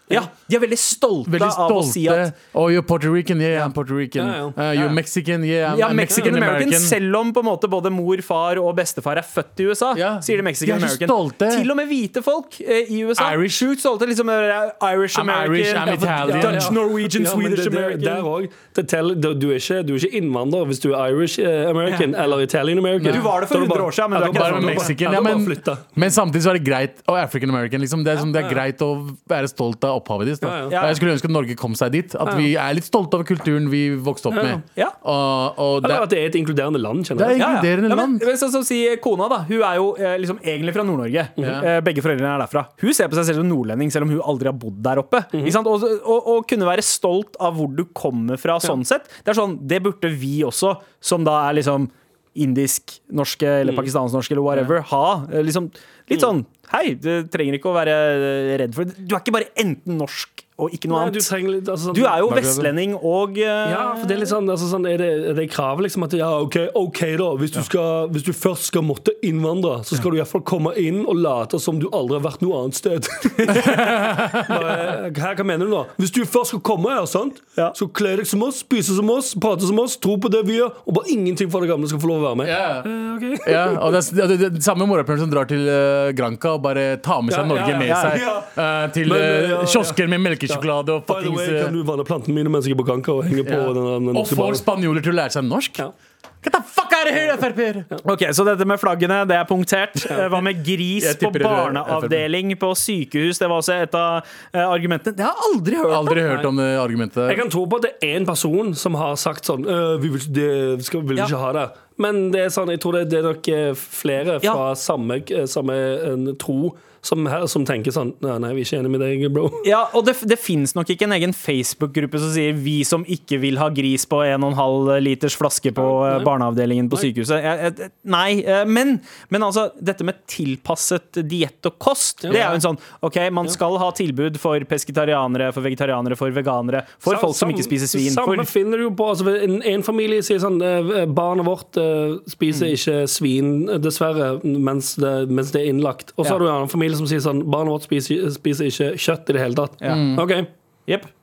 ja, de er veldig stolte, Veldig av å stolte. si at oh, you're Puerto Rican, yeah, I'm Puerto Rican. Ja, ja. Uh, you're Mexican, yeah, I'm, ja, I'm Mexican American, selv om på en måte både mor, far og bestefar er født i USA, Ja. sier de Mexican De er så American. stolte. Til og med hvite folk eh, i USA. Irish. Sjukt stolte. Liksom, eh, Irish I'm American, Irish, I'm ja, for- Italian. Dutch, Norwegian, men Swedish det, det, American. Der òg. Det teller- Du, du, er ikke- du er ikke innvandrer hvis du er Irish eh, American eller Italian American. Du var det for Da er 100 år siden, men det er ja, da ikke Bare sånn. da Mexican. da Ja, bare men, flytta. men samtidig så er det greit Og African American. Liksom. Det, er, som, det er greit å være stolt av opphavet ditt. da. Ja, ja. Og Jeg skulle ønske at Norge kom seg dit. At vi er litt stolte over kulturen vi vokste opp Ja, ja. med. Ja. Og, og det, Eller at det er et inkluderende land, det kjenner er jeg. inkluderende ja, men, land. men sånn som sier kona, da. Hun er jo eh, liksom egentlig fra Nord-Norge. Eh, begge foreldrene er derfra. Hun ser på seg selv som nordlending, selv om hun aldri har bodd der oppe. Mhm. Ikke sant? Og, og, og kunne være stolt av hvor du kommer fra, sånn sett. Det er sånn, det burde vi også, som da er liksom indisk, norske Mm. eller pakistansk norske eller whatever, ha. Eh, Liksom, litt sånn Hei, du trenger ikke å være eh, redd for det. Du er ikke bare enten norsk og ikke noe Nei, annet. du, Du, trenger litt, altså, sånn- er jo vestlending og eh, Ja, for det er litt sånn, altså, sånn er, det, er det krav liksom at ja, OK, ok da. Hvis du, skal, hvis du først skal måtte innvandre, så skal du iallfall komme inn og late som du aldri har vært noe annet sted. Bare, Hva, hva mener du nå? Hvis du først skal komme her, sant? Ja. så kle deg som oss, spise som oss, prate som oss, tro på det vi gjør, og bare ingenting fra det gamle skal få lov å være med. Ja. Eh, ok. Ja, og det er det, er- det er samme morapuleren som drar til eh, Granca og bare tar med seg Ja, Norge ja, ja, med ja. seg. eh, til Men, eh, ja, eh, ja. kiosker med melkesjokolade og By the way, fuckings eh, kan du vanne plantene mine mens jeg er på ganka og henger på ja. den, den, den Og får spanjoler til å lære seg norsk? Ja. Get the fuck out of here, Frp-er! Ok, Så dette med flaggene, det er punktert. Eh, Hva med gris Jeg på tipper det er barneavdeling på sykehus? Det var også et av eh, argumentene. Det har jeg aldri hørt om! Aldri hørt om det argumentet. Jeg kan tro på at det er en person som har sagt sånn «Øh, Vi vil, det, skal, vil Ja. ikke ha det. Men det er sånn, jeg tror det, det er nok eh, flere Ja. fra samme, eh, samme eh, tro som, her, som tenker sånn Nei, nei, vi er ikke enige med deg, bro. Ja, og det, det fins nok ikke en egen Facebook-gruppe som sier 'vi som ikke vil ha gris på 1,5 liters flaske på eh, Nei. barneavdelingen på Nei. sykehuset'. Jeg- jeg- Nei, eh, men, men altså, dette med tilpasset diett og kost, det er jo en sånn OK, man skal ha tilbud for pesketarianere, for vegetarianere, for veganere, for Sa- folk som sam- ikke spiser svin, Samme for finner du jo på. Altså, en, en familie sier sånn «Eh, Barnet vårt eh, spiser ikke svin, eh, dessverre, mens det, mens det er innlagt. Og så Ja. har du en annen familie som sier sånn Barnet vårt spiser, spiser ikke kjøtt i det hele tatt. OK, Jepp.